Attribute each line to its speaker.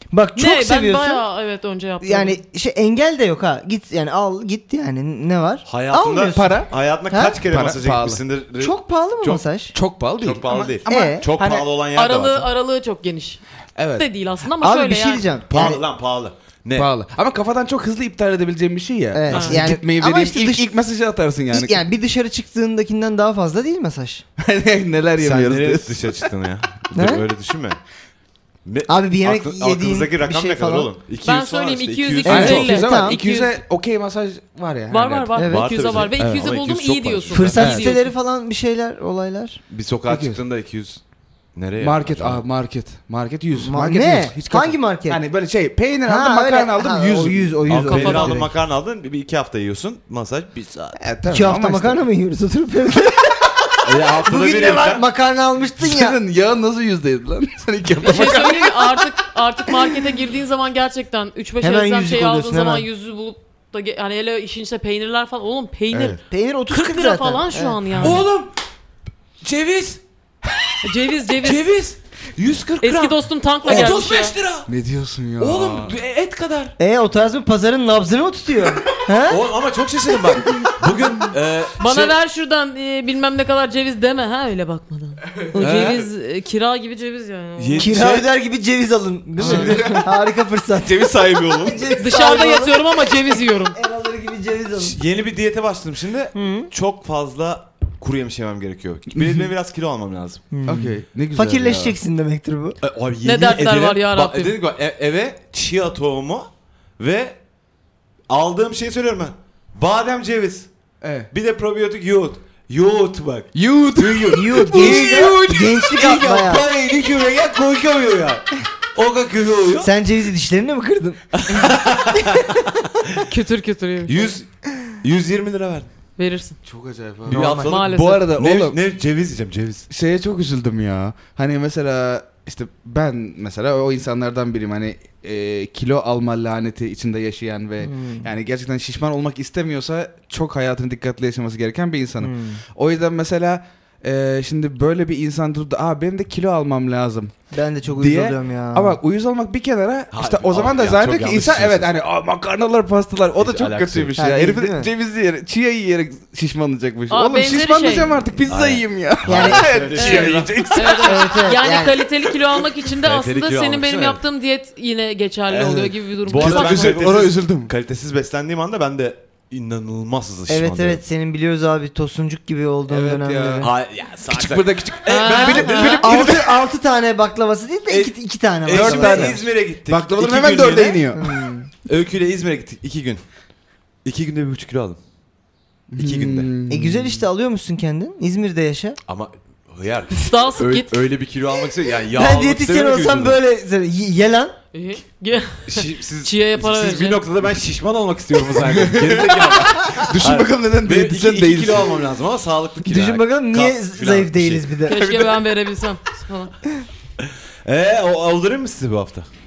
Speaker 1: Bak çok
Speaker 2: ne,
Speaker 1: seviyorsun.
Speaker 2: Ben bayağı evet önce yaptım.
Speaker 1: Yani şey engel de yok ha. Git yani al git yani ne var?
Speaker 3: Hayatında
Speaker 1: Almıyorsun.
Speaker 4: para.
Speaker 3: Hayatına
Speaker 1: Ha?
Speaker 3: kaç kere
Speaker 4: Para,
Speaker 3: masaja
Speaker 4: pahalı.
Speaker 3: gitmişsindir?
Speaker 1: Çok pahalı mı
Speaker 3: Çok-
Speaker 1: masaj?
Speaker 4: Çok pahalı değil.
Speaker 3: Çok pahalı
Speaker 4: ama-
Speaker 3: değil.
Speaker 4: Ama
Speaker 1: Ee?
Speaker 3: Çok
Speaker 4: Hani-
Speaker 3: pahalı olan yer de
Speaker 2: aralığı
Speaker 3: var.
Speaker 2: aralığı çok geniş.
Speaker 4: evet.
Speaker 2: De değil aslında ama şöyle
Speaker 1: Abi bir şey
Speaker 2: yani.
Speaker 1: diyeceğim.
Speaker 3: Pahalı
Speaker 1: Yani-
Speaker 3: lan pahalı. Ne?
Speaker 4: Pahalı. Ama kafadan çok hızlı iptal edebileceğim bir şey ya.
Speaker 1: Evet,
Speaker 4: Nasıl
Speaker 1: yani-
Speaker 4: gitmeyi
Speaker 1: ama
Speaker 4: vereyim
Speaker 1: işte
Speaker 4: ilk,
Speaker 1: dış-
Speaker 4: ilk mesajı atarsın yani.
Speaker 1: Yani. bir dışarı çıktığındakinden daha fazla değil masaj.
Speaker 4: Hani Neler
Speaker 3: Sen
Speaker 4: yemiyoruz
Speaker 3: nereye
Speaker 4: diye.
Speaker 3: dışa çıktın ya?
Speaker 1: Ne?
Speaker 3: Dur, öyle düşünme. Ne-
Speaker 1: Abi bir yemek
Speaker 3: Aklın-
Speaker 1: yediğin
Speaker 3: aklınızdaki
Speaker 1: bir
Speaker 3: rakam
Speaker 1: şey
Speaker 3: ne kadar
Speaker 1: falan.
Speaker 3: oğlum? 200
Speaker 2: Ben
Speaker 3: falan
Speaker 2: söyleyeyim,
Speaker 3: işte,
Speaker 2: 200,
Speaker 4: Aynen,
Speaker 1: 250.
Speaker 4: 200'e Hani var.
Speaker 1: Tamam.
Speaker 4: 200'e okey masaj var ya.
Speaker 2: Var
Speaker 4: hani.
Speaker 2: var var.
Speaker 1: Evet.
Speaker 3: Var
Speaker 2: 200'e
Speaker 3: tabii
Speaker 2: var ve
Speaker 3: canım.
Speaker 2: 200'e
Speaker 3: Evet.
Speaker 2: buldum
Speaker 3: 200 çok
Speaker 2: iyi
Speaker 3: var.
Speaker 2: diyorsun.
Speaker 1: Fırsat
Speaker 2: İyi
Speaker 1: siteleri
Speaker 2: diyorsun.
Speaker 1: falan bir şeyler olaylar.
Speaker 3: Bir sokağa
Speaker 4: 200.
Speaker 3: çıktığında 200 nereye?
Speaker 4: Market
Speaker 3: yapacağım?
Speaker 4: ah market. Market 100.
Speaker 1: Ma-
Speaker 4: market
Speaker 1: ne?
Speaker 4: 100. Hiç
Speaker 1: Hangi
Speaker 4: kafa-
Speaker 1: market?
Speaker 4: Yani böyle şey peynir aldım,
Speaker 1: Ha, öyle-
Speaker 4: makarna aldım
Speaker 1: ha,
Speaker 4: 100.
Speaker 1: O 100 o 100.
Speaker 3: Al,
Speaker 1: o
Speaker 3: peynir
Speaker 1: 100
Speaker 3: aldın,
Speaker 1: direkt.
Speaker 3: makarna aldın, bir bir iki hafta yiyorsun. Masaj bir saat.
Speaker 4: Evet, E, tabii.
Speaker 1: İki hafta
Speaker 4: Ama işte-
Speaker 1: makarna mı yiyoruz oturup evde?
Speaker 3: E, haftada
Speaker 1: Bugün
Speaker 3: bir
Speaker 1: de var
Speaker 3: yiyorsan-
Speaker 1: makarna almıştın ya.
Speaker 4: Senin yağın nasıl yüzdeydi lan? Sen iki hafta
Speaker 2: Bir şey söyleyeyim mi? Artık artık markete girdiğin zaman gerçekten 3-5
Speaker 1: Hemen
Speaker 2: elzem
Speaker 1: yüzlük
Speaker 2: şey aldığın
Speaker 1: alıyorsun,
Speaker 2: zaman
Speaker 1: hemen.
Speaker 2: yüzü bulup da ge- hani hele işin içinde peynirler falan. Oğlum peynir
Speaker 4: Evet.
Speaker 1: Peynir 30
Speaker 2: 40 lira
Speaker 1: zaten.
Speaker 2: falan şu
Speaker 1: Evet.
Speaker 2: an yani.
Speaker 3: Oğlum! Ceviz!
Speaker 2: Ceviz ceviz.
Speaker 3: Ceviz! 140
Speaker 2: Eski
Speaker 3: gram!
Speaker 2: dostum tankla gelmiş ya.
Speaker 3: lira!
Speaker 4: Ne diyorsun ya?
Speaker 3: Oğlum et kadar.
Speaker 1: E o tarz bir pazarın nabzını mı tutuyor? ha?
Speaker 3: Oğlum ama çok şaşırdım bak. Bugün e,
Speaker 2: Bana
Speaker 3: şey-
Speaker 2: ver şuradan e, bilmem ne kadar ceviz deme ha öyle bakmadan. O ceviz e, kira gibi ceviz yani.
Speaker 3: Ye-
Speaker 1: Kira
Speaker 3: şey-
Speaker 1: öder gibi ceviz alın. Değil mi?
Speaker 4: Şey-
Speaker 1: Harika fırsat.
Speaker 3: ceviz sahibi olun.
Speaker 1: Ceviz
Speaker 2: Dışarıda
Speaker 1: sahibi
Speaker 2: yatıyorum ama ceviz yiyorum.
Speaker 1: alın, El alır gibi ceviz alın.
Speaker 3: Yeni bir diyete başladım şimdi. Çok fazla Kuru yemiş yemem gerekiyor. Benim biraz kilo almam lazım.
Speaker 4: Okey. Ne güzel.
Speaker 1: Fakirleşeceksin demektir bu.
Speaker 3: E, Abi, yemin
Speaker 2: Ne dertler
Speaker 3: ederim-
Speaker 2: var ya
Speaker 3: Bak,
Speaker 2: Rabbim.
Speaker 3: dedik bak, e- eve chia tohumu ve aldığım şeyi söylüyorum ben. Badem ceviz.
Speaker 4: Ya. Evet.
Speaker 3: Bir de probiyotik yoğurt. Yoğurt bak.
Speaker 4: Yoğurt.
Speaker 1: Yiğit
Speaker 3: Yiğit.
Speaker 1: gençlik, gençlik
Speaker 3: Ya
Speaker 1: yapma ya.
Speaker 3: parayı düşürmek ya konuşamıyor ya. O da kötü oluyor.
Speaker 1: Sen cevizi dişlerini mi kırdın?
Speaker 2: Kütür kütür yemiş.
Speaker 3: 100 120 lira verdim.
Speaker 2: Verirsin.
Speaker 4: Çok acayip
Speaker 3: Bir
Speaker 4: abi.
Speaker 3: haftalık-
Speaker 2: Maalesef.
Speaker 4: Bu arada
Speaker 3: Ne,
Speaker 4: oğlum
Speaker 3: ne ceviz yiyeceğim ceviz.
Speaker 4: şeye çok üzüldüm ya. Hani mesela işte ben mesela o insanlardan biriyim. Hani e, kilo alma laneti içinde yaşayan ve
Speaker 1: Hmm.
Speaker 4: yani gerçekten şişman olmak istemiyorsa çok hayatını dikkatli yaşaması gereken bir insanım.
Speaker 1: Hmm.
Speaker 4: O yüzden mesela e, şimdi böyle bir insan durup da Aa, benim de kilo almam lazım
Speaker 1: Ben de çok uyuz
Speaker 4: diye.
Speaker 1: oluyorum ya.
Speaker 4: Ama bak, uyuz olmak bir kenara
Speaker 3: Hayır,
Speaker 4: işte o zaman
Speaker 3: abi
Speaker 4: da
Speaker 3: ya,
Speaker 4: zannediyor
Speaker 3: çok
Speaker 4: ki
Speaker 3: yanlış
Speaker 4: insan evet
Speaker 3: düşünüyorsun.
Speaker 4: hani "Aa, makarnalar pastalar o da
Speaker 3: Hiç
Speaker 4: çok
Speaker 3: alakası
Speaker 4: kötüymüş
Speaker 1: yok.
Speaker 4: ya.
Speaker 1: Ha,
Speaker 4: Herif
Speaker 1: değil mi?
Speaker 4: cevizi yiyerek, chia yiyerek şişmanlayacakmış.
Speaker 2: Aa,
Speaker 4: Oğlum
Speaker 2: benzeri
Speaker 4: şişmanlayacağım
Speaker 2: şey.
Speaker 4: artık pizza
Speaker 3: Aynen.
Speaker 4: yiyeyim ya.
Speaker 1: Yani- şey,
Speaker 4: Evet, chia
Speaker 2: Evet.
Speaker 4: yiyeceksin.
Speaker 2: Evet,
Speaker 1: Evet, evet,
Speaker 2: Yani,
Speaker 1: yani.
Speaker 2: kaliteli kilo almak için de
Speaker 3: Kaliteli
Speaker 2: aslında
Speaker 3: kilo almak
Speaker 2: senin benim
Speaker 3: için, evet.
Speaker 2: yaptığım diyet yine geçerli
Speaker 3: Evet.
Speaker 2: oluyor gibi bir durum.
Speaker 3: Bu arada
Speaker 2: Kusura
Speaker 3: ben
Speaker 2: bakma.
Speaker 4: Üzü-
Speaker 3: kalitesiz-
Speaker 4: ona üzüldüm.
Speaker 3: Kalitesiz beslendiğim anda ben de inanılmaz hızlı
Speaker 1: Evet
Speaker 3: şişmanlıyorum.
Speaker 1: evet senin biliyoruz abi tosuncuk gibi olduğun
Speaker 4: Evet
Speaker 1: dönemleri.
Speaker 4: ya.
Speaker 3: Hayır ya sadece.
Speaker 4: Burada küçük.
Speaker 2: Ha, ha.
Speaker 1: 6, tane baklavası değil
Speaker 4: E-
Speaker 1: de 2 iki tane
Speaker 4: dört
Speaker 1: baklavası.
Speaker 3: Eşimle
Speaker 4: tane.
Speaker 3: İzmir'e gittik.
Speaker 4: Baklavalarım
Speaker 3: İki
Speaker 4: hemen
Speaker 3: günlüğüne.
Speaker 4: dörde iniyor.
Speaker 3: Öyküyle İzmir'e gittik iki gün. İki günde bir buçuk kilo aldım. İki günde.
Speaker 1: E güzel işte alıyor musun kendin? İzmir'de yaşa.
Speaker 3: Ama hıyar.
Speaker 2: Daha sık
Speaker 3: Öyle,
Speaker 2: git.
Speaker 3: öyle bir kilo almak istiyor. Yani yağ
Speaker 1: ben
Speaker 3: almak
Speaker 1: diyetisyen
Speaker 3: istemiyorum ki
Speaker 1: olsam
Speaker 3: vücudum.
Speaker 1: böyle ye- ye lan.
Speaker 2: İyi. Gel.
Speaker 3: Şi- siz,
Speaker 2: Çiğe para
Speaker 3: siz bir
Speaker 2: vereceğim.
Speaker 3: noktada ben şişman olmak istiyorum zaten. Gerizekalı.
Speaker 4: Düşün
Speaker 3: Hayır.
Speaker 4: bakalım neden
Speaker 3: Benim iki,
Speaker 4: diyetisyen
Speaker 3: iki kilo
Speaker 4: değilsin.
Speaker 3: almam lazım ama sağlıklı kilo.
Speaker 1: Düşün bakalım niye
Speaker 3: Kas filan
Speaker 1: zayıf
Speaker 3: bir
Speaker 1: değiliz bir de.
Speaker 2: Keşke ben verebilsem. Falan.
Speaker 3: Şey. Ee, o, oldurayım mı sizi bu hafta?